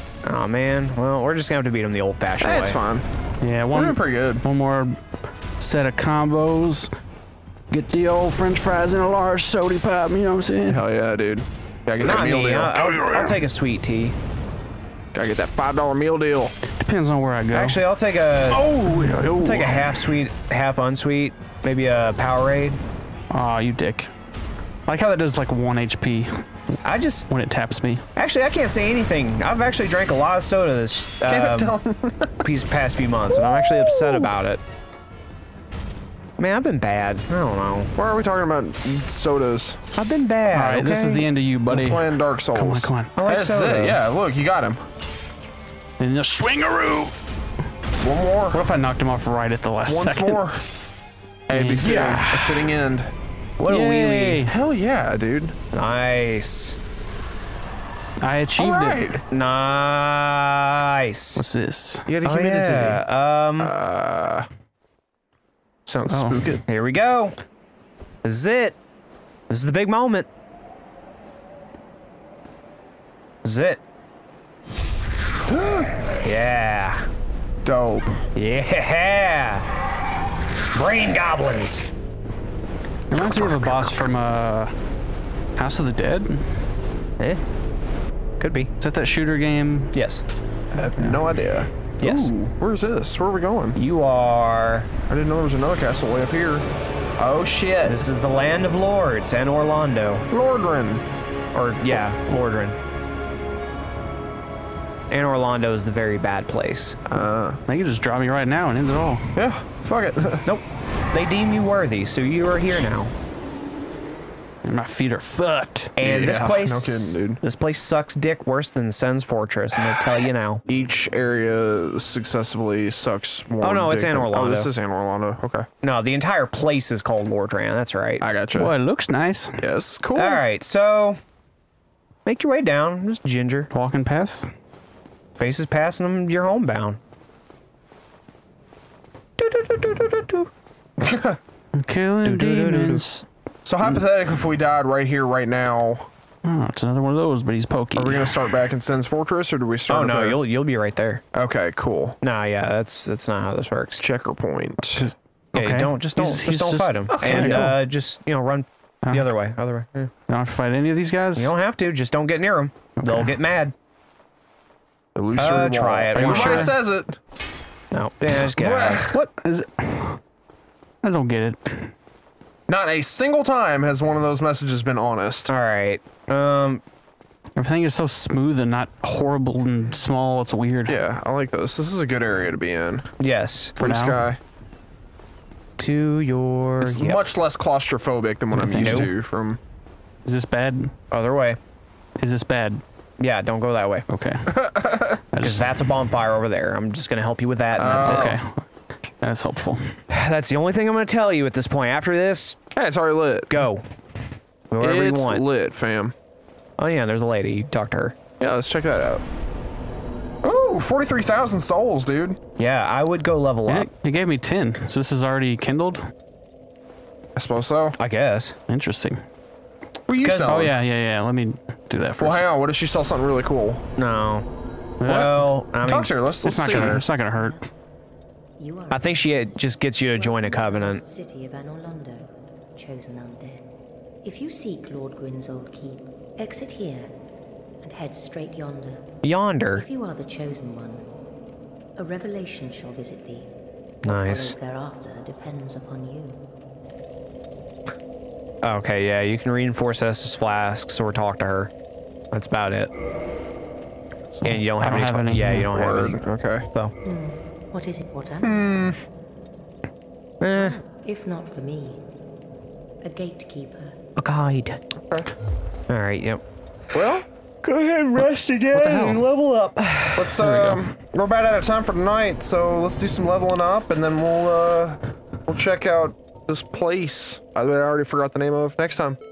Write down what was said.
oh man. Well, we're just gonna have to beat him the old-fashioned way. That's fine. Yeah, one. We're doing pretty good. one more set of combos. Get the old French fries in a large soda pop. You know what I'm saying? Hell yeah, dude. Gotta get that meal me. deal. I'll, I'll, I'll take a sweet tea. Gotta get that five dollar meal deal. Depends on where I go. Actually, I'll take a. oh, yeah, oh. I'll take a half sweet, half unsweet. Maybe a Powerade. Aw, you dick. I like how that does like one HP I just when it taps me. actually I can't say anything. I've actually drank a lot of soda this um, these past few months, and I'm actually upset about it. Man, I've been bad. I don't know. Why are we talking about sodas? I've been bad. All right, this is the end of you, buddy. Playing Dark Souls. Come on, come on. I like That's soda. it. Yeah, look, you got him. And the swingaroo. One more. What if I knocked him off right at the last Once second? more. Hey, it'd be fitting, Yeah. a fitting end. What a wee Yay. wee. Hell yeah, dude. Nice. I achieved All it. Nice. What's this? You got a Oh, humidity. yeah. Um, Uh, sounds Oh. spooky. here we go. This is it. This is the big moment. This is it. yeah. Dope. Yeah. Brain goblins. Reminds me of a boss from uh, House of the Dead. Eh? Could be. Is that that shooter game? Yes. I have no idea. Yes. Ooh, where's this? Where are we going? You are. I didn't know there was another castle way up here. Oh shit. This is the land of lords and Orlando. Lordran. Or, yeah, Lordran. And Orlando is the very bad place. Uh, they could just drop me right now and end it all. Yeah, fuck it. Nope. They deem you worthy, so you are here now. And my feet are fucked. And this place, no kidding, dude. This place sucks dick worse than Sen's Fortress. I'm gonna tell you now. Each area successively sucks more. Oh, no, it's dick Anne than- Orlando. Oh, this is Anne Orlando. Okay. No, the entire place is called Lordran. That's right. I got you. Boy, it looks nice. Yes, cool. All right, so make your way down. Just ginger. Walking past. Faces passing them. You're homebound. Killing demons. So hypothetically, if we died right here, right now, Oh, it's another one of those, but he's pokey. are we gonna start back in Sen's Fortress, or do we start? Oh up no, there? you'll you'll be right there. Okay, cool. Nah, yeah, that's that's not how this works. Checker point. Yeah, Okay. don't just don't He's- just he's don't just- fight him, Okay, and cool. uh, just you know run the Uh, other way, other way. Yeah. You don't have to fight any of these guys? You don't have to. Just don't get near them. They'll get mad. Illusory Uh, wall. try it. Are you Everybody sure? says it. No, yeah, just get out. What is it? I don't get it. Not a single time has one of those messages been honest. All right. Um. Everything is so smooth and not horrible and small. It's weird. Yeah, I like this. This is a good area to be in. Yes. Blue now? sky. To your It's yep, much less claustrophobic than what I'm used so? to from. Is this bad? other way. Is this bad? Yeah, don't go that way. Okay. Because that's a bonfire over there. I'm just gonna help you with that, and that's it. okay. That's helpful. That's the only thing I'm gonna tell you at this point. After this, Hey, it's already lit. go. Wherever it's you want. lit, fam. Oh yeah, there's a lady. You talk to her. Yeah, let's check that out. Ooh, 43,000 souls, dude. Yeah, I would go level Yeah, up. it gave me 10. So this is already kindled? I suppose so. I guess. Interesting. What are you 'cause- selling? Oh, yeah, yeah, yeah. Let me do that first. Well, hang on. What if she sells something really cool? No. Well, I mean, Talk to her. Let's, let's It's not see gonna. her. It's not gonna hurt. You are I think she just gets you to join a covenant. City of Anor Londo, chosen undead. If you seek Lord Gwyn's old keep, exit here and head straight yonder. Yonder. If you are the chosen one, a revelation shall visit thee. Nice. Thereafter depends upon you. Okay, yeah, you can reinforce Estus flasks or talk to her. That's about it. And you don't have don't any. have any. Yeah, you don't have any. Word. Okay. So, hmm. What is it, Potter? eh, If not for me, a gatekeeper. a guide. All right. Yep. Well, Go ahead, and rest again, the hell? and level up. Let's we go. um, we're about out of time for tonight, so let's do some leveling up, and then we'll uh, we'll check out this place. I already forgot the name of next time.